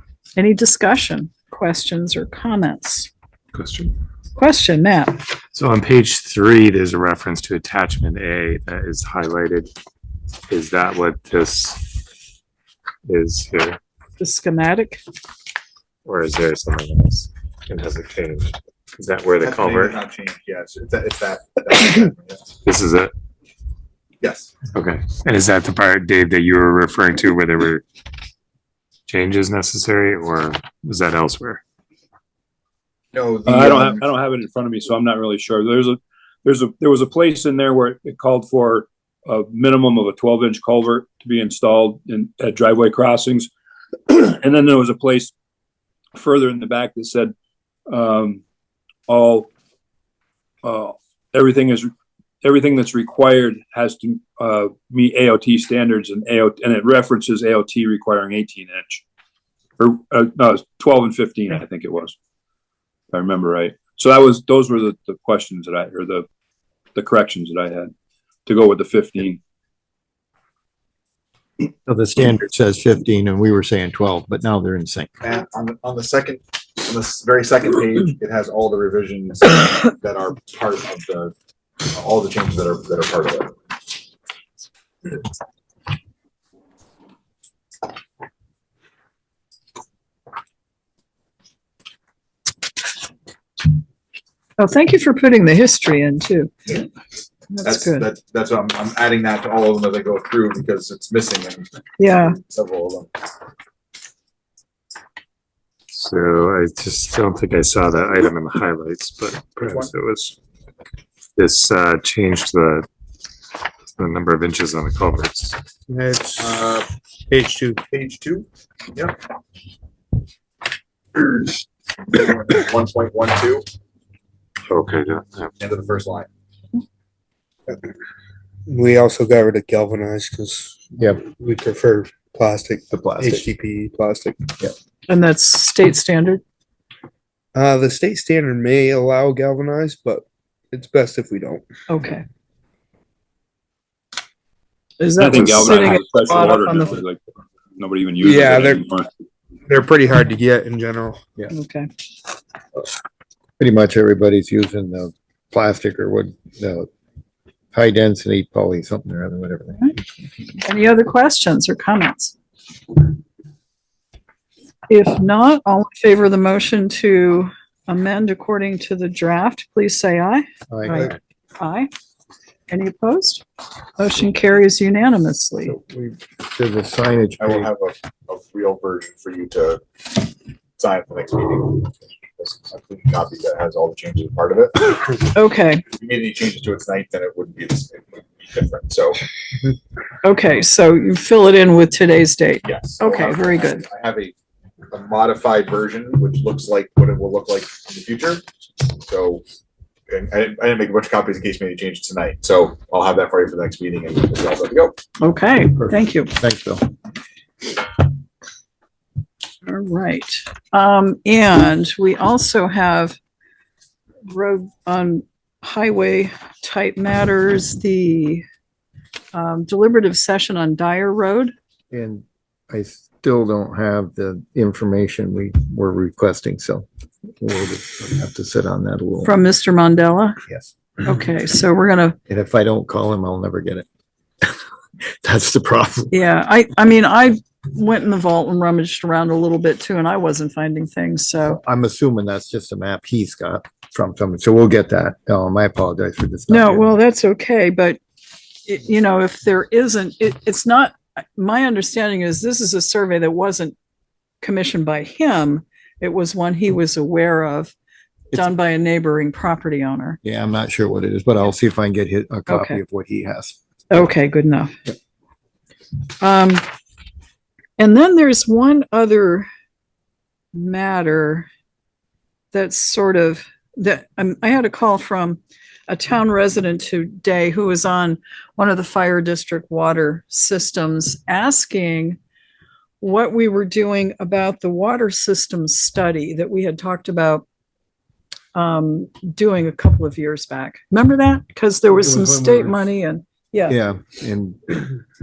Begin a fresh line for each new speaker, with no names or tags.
Any discussion, questions or comments?
Question.
Question, Matt?
So on page three, there's a reference to attachment A that is highlighted. Is that what this is here,
The schematic?
or is there something else? It hasn't changed. Is that where the
That's maybe
culvert,
Not changed, yes, it's that, it's that. that's-
this is it?
Yes,
Okay. And is that the part, Dave, that you were referring to where there were changes necessary, or was that elsewhere?
no.
Uh,
the,
I don't have,
um,
I don't have it in front of me, so I'm not really sure. There's a, there's a, there was a place in there where it called for a minimum of a twelve inch culvert to be installed in, at driveway crossings. And then there was a place further in the back that said, um, all, uh, everything is, everything that's required has to, uh, meet AOT standards and AO, and it references AOT requiring eighteen inch. Or, uh, no, twelve and fifteen, I think it was if I remember right. So that was, those were the, the questions that I, or the, the corrections that I had to go with the fifteen.
So the standard says fifteen and we were saying twelve, but now they're in sync.
Matt, on, the- on the second, on this very second page, it has all the revisions that are part of the, all the changes that are, that are part of it.
Oh, thank you for putting the history in too.
Yeah.
That's
That's,
good.
that's, that's what I'm, I'm adding that to all of them as I go through because it's missing
Yeah,
in several of them.
So I just don't think I saw that item in the highlights, but perhaps it was this uh changed the the number of inches on the culverts.
It's
Uh,
page two.
page two, yep. One point one two,
Okay, yeah, yeah.
end of the first line.
We also got rid of galvanized because
Yep.
we prefer plastic,
The plastic.
HDPE plastic.
and that's state standard.
Uh, the state standard may allow galvanized, but it's best if we don't.
Okay. Is
I
that
think
what's sitting
galvanized
at
is
the
special
bottom
water,
on the,
nowadays, like, nobody even uses
Yeah,
it
they're-
anymore.
They're pretty hard to get in general.
okay,
Pretty much everybody's using the plastic or wood, the high density poly, something or other, whatever.
any other questions or comments? If not, all in favor of the motion to amend according to the draft, please say aye.
I
Aye. Aye. Any opposed? Motion carries unanimously.
did the signage.
I will
page.
have a, a real version for you to sign at the next meeting. This- A clean copy that has all the changes part of it.
Okay,
If you made any changes to it tonight, then it wouldn't be, this- it would be different, so,
okay, so you fill it in with today's date.
yes.
Okay, very good.
I have a, a modified version, which looks like what it will look like in the future, so. and I, didn't- I didn't make a bunch of copies in case you made any changes tonight, so I'll have that for you for the next meeting and we'll all set to go.
Okay, thank you.
Thanks, Bill.
All right. Um, and we also have road on highway type matters, the um, deliberative session on Dyer Road.
And I still don't have the information we were requesting, so we'll just have to sit on that a little.
From Mr. Mandela.
Yes.
Okay, so we're gonna,
And if I don't call him, I'll never get it. That's the problem.
yeah, I, I mean, I went in the vault and rummaged around a little bit too, and I wasn't finding things, so.
I'm assuming that's just a map he's got from someone, so we'll get that. Um, I apologize for this. not
No,
getting
well, that's okay, but it, you know, if there isn't, it, it's not, my understanding is this is a survey that wasn't commissioned by him. It was one he was aware of,
Hmm. It's-
done by a neighboring property owner.
Yeah, I'm not sure what it is, but I'll see if I can get hit a
Okay.
copy of what he has.
Okay, good enough. Um, and then there's one other matter that's sort of, that, um, I had a call from a town resident today who was on one of the fire district water systems asking what we were doing about the water system study that we had talked about um, doing a couple of years back. Remember that? Because there was
It
some
was when we
state
were-
money and, yeah.
Yeah, and